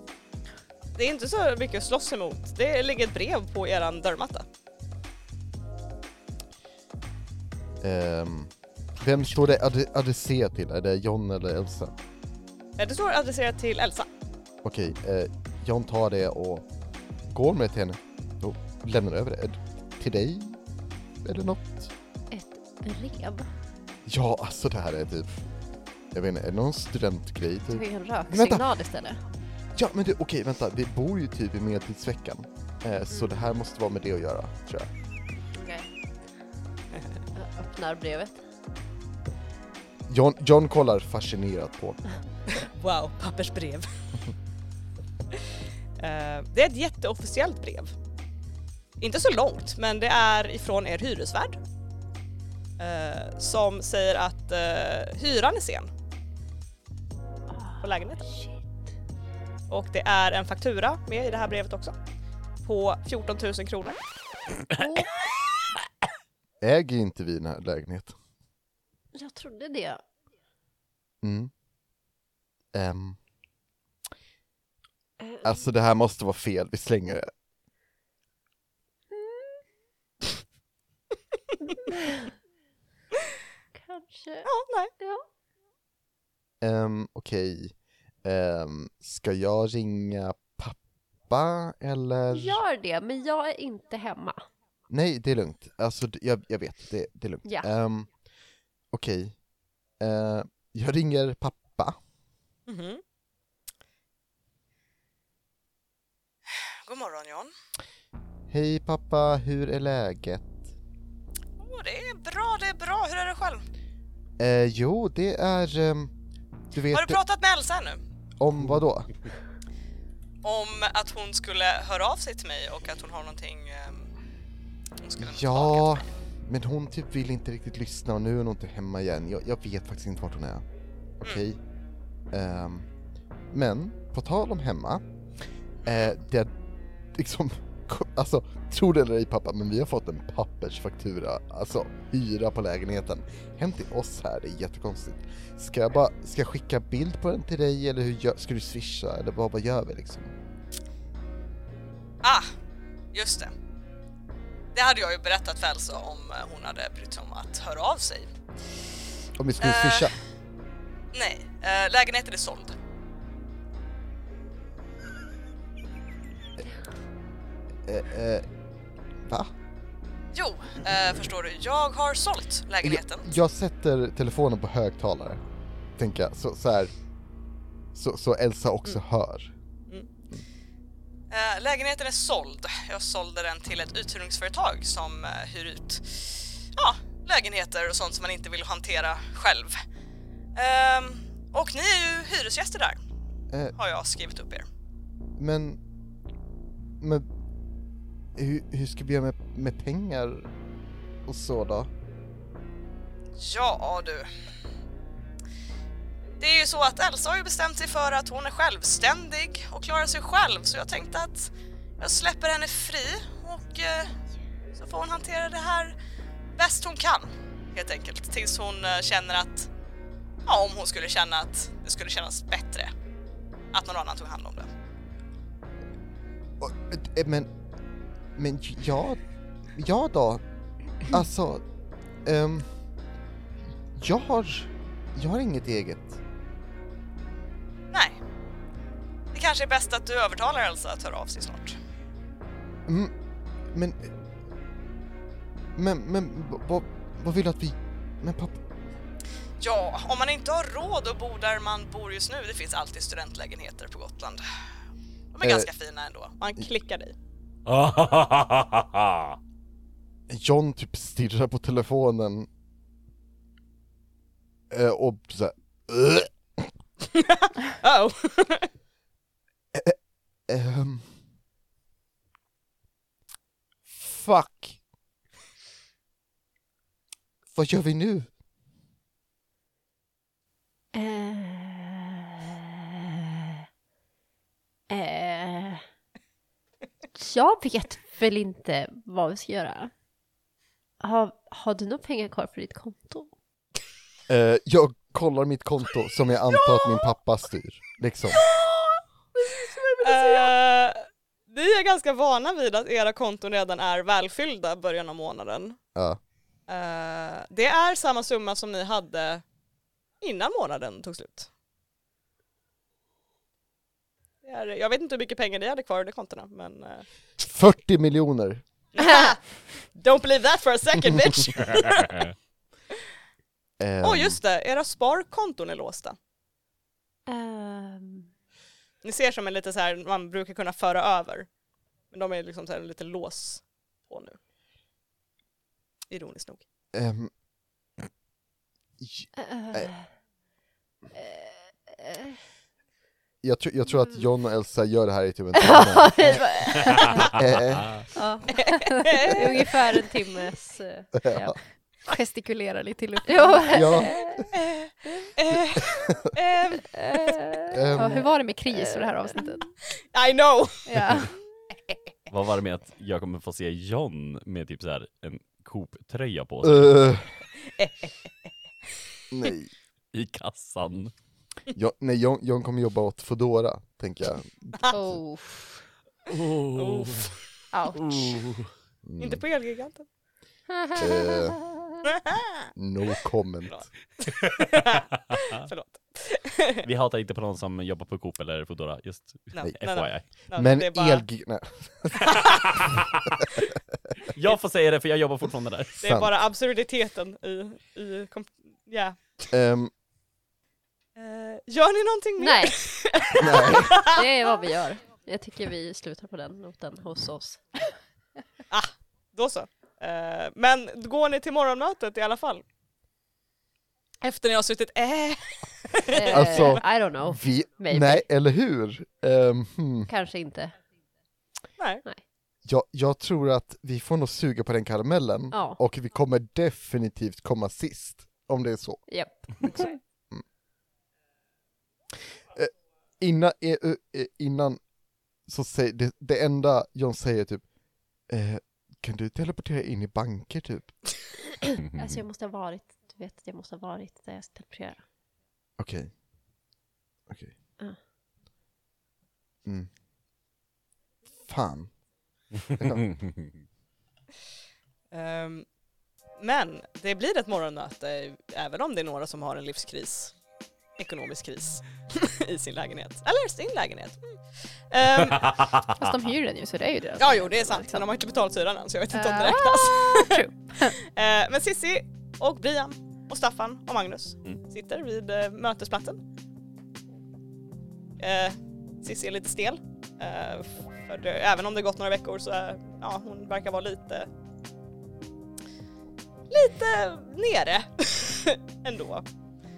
Det är inte så mycket att slåss emot. Det ligger ett brev på eran dörrmatta. Ehm, vem står det adre- adresserat till? Är det John eller Elsa? Eh, det står adresserat till Elsa. Okej, eh, John tar det och går med till henne och lämnar över det. Är det Till dig? Eller något? Ett brev? Ja, alltså det här är typ... Jag vet inte, är det någon studentgrej? Tar Typ? vi en Vänta. röksignal istället? Ja, men du, okej, vänta. Vi bor ju typ i medeltidsveckan. Eh, så det här måste vara med det att göra, tror jag. Okej. Jag öppnar brevet. John, John kollar fascinerat på. Wow, pappersbrev. Eh, det är ett jätteofficiellt brev. Inte så långt, men det är ifrån er hyresvärd. Eh, som säger att eh, hyran är sen. På lägenheten. Och det är en faktura med i det här brevet också. På 14 000 kronor. Äger inte vi den här lägenheten? Jag trodde det. Mm. Ehm, alltså det här måste vara fel, vi slänger det. Kanske. Ja, nej. Um, Okej, Ehm, ska jag ringa pappa eller? Gör det, men jag är inte hemma. Nej, det är lugnt. Alltså, d- jag, jag vet, det, det är lugnt. Ja. Ehm, Okej, Eh, jag ringer pappa. Mhm. God morgon John. Hej pappa, hur är läget? Åh, det är bra, det är bra. Hur är det själv? Eh, jo, det är... ehm, du vet Har du pratat med Elsa nu? om vad då? om att hon skulle höra av sig till mig och att hon har någonting ehm, hon skulle lämna Ja, men hon typ vill inte riktigt lyssna och nu är hon inte hemma igen. Jag, jag vet faktiskt inte vart hon är. Okej. Ehm, men, på tal om hemma. Eh, det liksom, alltså, tro det eller ej pappa, men vi har fått en pappersfaktura, alltså hyra på lägenheten. Hem till oss här, det är jättekonstigt. Ska jag bara, ska jag skicka bild på den till dig eller hur gör, ska du swisha eller vad, vad gör vi liksom? Ah, just det. Det hade jag ju berättat för Elsa om eh, hon hade brytt sig om att höra av sig. Om vi skulle Eh, swisha? Nej, eh, lägenheten är såld. Eh, eh, va? Jo, eh, förstår du, jag har sålt lägenheten. Jag, jag sätter telefonen på högtalare, tänker jag. Så, så här. Så, så Elsa också hör. Eh, lägenheten är såld. Jag sålde den till ett uthyrningsföretag som eh, hyr ut ja, lägenheter och sånt som man inte vill hantera själv. Ehm, och ni är ju hyresgäster där, Eh, har jag skrivit upp er. men... Men... Hur, hur ska vi göra med, med pengar och så då? Ja du. Det är ju så att Elsa har ju bestämt sig för att hon är självständig och klarar sig själv så jag tänkte att jag släpper henne fri och eh, så får hon hantera det här bäst hon kan helt enkelt tills hon eh, känner att Ja, om hon skulle känna att det skulle kännas bättre att någon annan tog hand om det. Och, eh, Men, men ja, ja då. Alltså, ehm, jag har, jag har inget eget. Nej. Det kanske är bäst att du övertalar Elsa att höra av sig snart. Mm, men, men, men vad- vad, vad vill du att vi, men pappa, Ja, om man inte har råd att bo där man bor just nu, det finns alltid studentlägenheter på Gotland. De är Eh. ganska fina ändå. Man klickar i. John typ stirrar på telefonen. Eh, och såhär... Oh! Ehm. Fuck. Vad gör vi nu? Eh, jag vet väl inte vad vi ska göra. Har, har du några pengar kvar för ditt konto? Eh, jag kollar mitt konto som jag antar att min pappa styr. Liksom. Eh, ni är ganska vana vid att era konton redan är välfyllda i början av månaden. Ja. Eh, det är samma summa som ni hade innan månaden tog slut. Det är, jag vet inte hur mycket pengar ni hade kvar under kontona, men... eh, 40 miljoner. Don't believe that for a second bitch! Ehm, Åh just det, era sparkonton är låsta. Ni ser som en lite så här, man brukar kunna föra över. Men de är liksom så här lite lås på nu. Ironiskt nog. ehm. J- Eh, Jag, tror- jag tror att Mm. John och Elsa gör det här i typ en timme. Eh, ja. Ungefär en timmes... eh, ja. Gestikulerar lite i luften. Ja. Ja. Eh, Ehm, ehm, Ja, hur var det med kris för det här Eh. avsnittet? I know! Ja. Vad var det med att jag kommer få se John med typ så här en Coop-tröja på sig Eh. Nej. i kassan? Jag, nej, John, John kommer jobba åt Foodora, tänker jag. Oh. Oh. Ouch. Mm. Inte på Elgiganten. Eh, no comment. Ah. Förlåt. Vi hatar inte på någon som jobbar på Coop eller Foodora, just No, Nej. no, no, FYI. no, Men det är bara- elgig... Nej. Jag får säga det för jag jobbar fortfarande där. Det är sant. bara absurditeten i... i kom, ja. Ehm, Eh, gör ni någonting mer? Nej, nej. det är vad vi gör. Jag tycker vi slutar på den noten hos oss. Då så. Eh, men går ni till morgonmötet i alla fall? Efter ni har suttit äh, Eh, Alltså- I don't know. Vi, Maybe. nej, eller hur? Ehm, hmm. Kanske inte. Nej. jag, jag tror att vi får nog suga på den karamellen Ja. och vi kommer definitivt komma sist, om det är så. Japp. Innan, eh, eh, eh, innan så säger det, det enda John säger typ eh, kan du teleportera in i banker typ? Mhm. Alltså jag måste ha varit, du vet, jag måste ha varit där jag ska teleportera. Okej. Okej. Ja. Mm. Fan. Ehm, men det blir ett morgonmöte även om det är några som har en livskris, ekonomisk kris i sin lägenhet. Eller sin lägenhet. Mm. Ehm, Fast de hyr den ju så det är ju deras. ja, jo det är sant, men de har inte betalt hyran än så jag vet inte om det Ah, räknas. true. Ehm, men Sissi och Brian och Staffan och Magnus Mm. sitter vid eh, mötesplatsen. Eh, Sissi är lite stel. Eh, för det, även om det gått några veckor så eh, ja, hon verkar vara lite lite nere ändå.